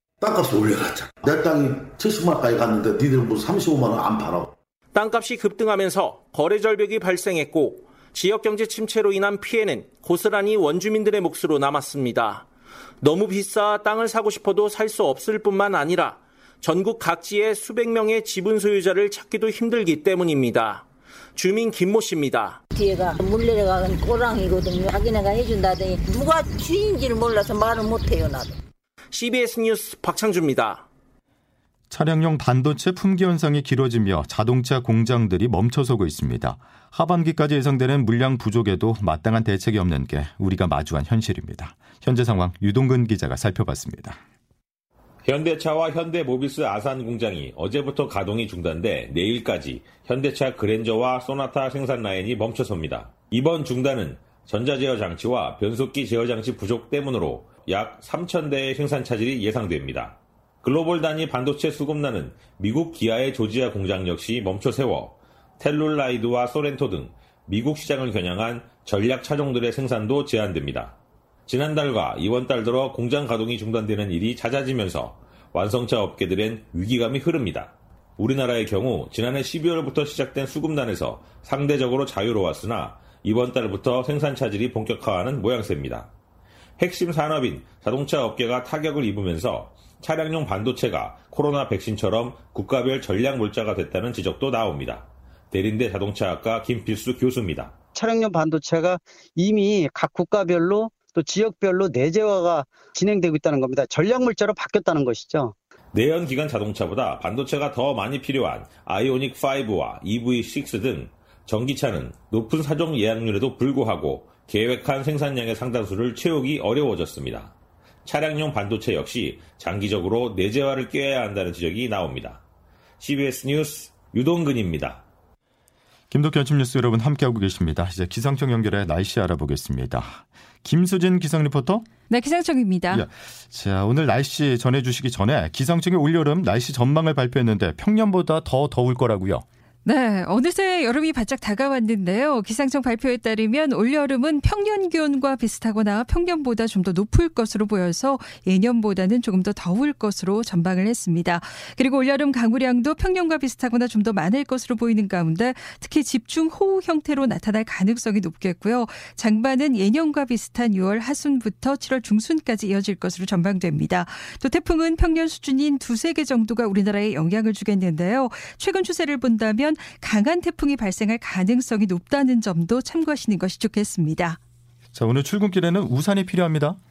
땅값을 올려놨잖아. 내 땅이 70만까지 갔는데 니들 무슨 35만 원 안 팔아. 땅값이 급등하면서 거래 절벽이 발생했고 지역 경제 침체로 인한 피해는 고스란히 원주민들의 몫으로 남았습니다. 너무 비싸 땅을 사고 싶어도 살 수 없을 뿐만 아니라 전국 각지의 수백 명의 지분 소유자를 찾기도 힘들기 때문입니다. 주민 김모 씨입니다. 뒤에가 물 내려가는 꼬랑이거든요. 자기네가 해준다더니 누가 주인지를 몰라서 말을 못해요 나도. CBS 뉴스 박창주입니다. 차량용 반도체 품귀 현상이 길어지며 자동차 공장들이 멈춰서고 있습니다. 하반기까지 예상되는 물량 부족에도 마땅한 대책이 없는 게 우리가 마주한 현실입니다. 현재 상황 유동근 기자가 살펴봤습니다. 현대차와 현대모비스 아산 공장이 어제부터 가동이 중단돼 내일까지 현대차 그랜저와 소나타 생산 라인이 멈춰섭니다. 이번 중단은 전자제어 장치와 변속기 제어 장치 부족 때문으로 약 3,000대의 생산 차질이 예상됩니다. 글로벌 단위 반도체 수급나는 미국 기아의 조지아 공장 역시 멈춰 세워 텔룰라이드와 소렌토 등 미국 시장을 겨냥한 전략 차종들의 생산도 제한됩니다. 지난달과 이번 달 들어 공장 가동이 중단되는 일이 잦아지면서 완성차 업계들엔 위기감이 흐릅니다. 우리나라의 경우 지난해 12월부터 시작된 수급난에서 상대적으로 자유로웠으나 이번 달부터 생산 차질이 본격화하는 모양새입니다. 핵심 산업인 자동차 업계가 타격을 입으면서 차량용 반도체가 코로나 백신처럼 국가별 전략 물자가 됐다는 지적도 나옵니다. 대린대 자동차학과 김필수 교수입니다. 차량용 반도체가 이미 각 국가별로 또 지역별로 내재화가 진행되고 있다는 겁니다. 전략 물자로 바뀌었다는 것이죠. 내연기관 자동차보다 반도체가 더 많이 필요한 아이오닉 5와 EV6 등 전기차는 높은 사종 예약률에도 불구하고 계획한 생산량의 상당수를 채우기 어려워졌습니다. 차량용 반도체 역시 장기적으로 내재화를 꾀해야 한다는 지적이 나옵니다. CBS 뉴스 유동근입니다. 김덕현 아침 뉴스 여러분 함께하고 계십니다. 이제 기상청 연결해 날씨 알아보겠습니다. 김수진 기상 리포터. 네, 기상청입니다. 예. 자, 오늘 날씨 전해주시기 전에 기상청이 올여름 날씨 전망을 발표했는데 평년보다 더 더울 거라고요. 네, 어느새 여름이 바짝 다가왔는데요. 기상청 발표에 따르면 올여름은 평년 기온과 비슷하거나 평년보다 좀 더 높을 것으로 보여서 예년보다는 조금 더 더울 것으로 전망을 했습니다. 그리고 올여름 강우량도 평년과 비슷하거나 좀 더 많을 것으로 보이는 가운데 특히 집중 호우 형태로 나타날 가능성이 높겠고요. 장마는 예년과 비슷한 6월 하순부터 7월 중순까지 이어질 것으로 전망됩니다. 또 태풍은 평년 수준인 두세 개 정도가 우리나라에 영향을 주겠는데요. 최근 추세를 본다면 강한 태풍이 발생할 가능성이 높다는 점도 참고하시는 것이 좋겠습니다. 자, 오늘 출근길에는 우산이 필요합니다.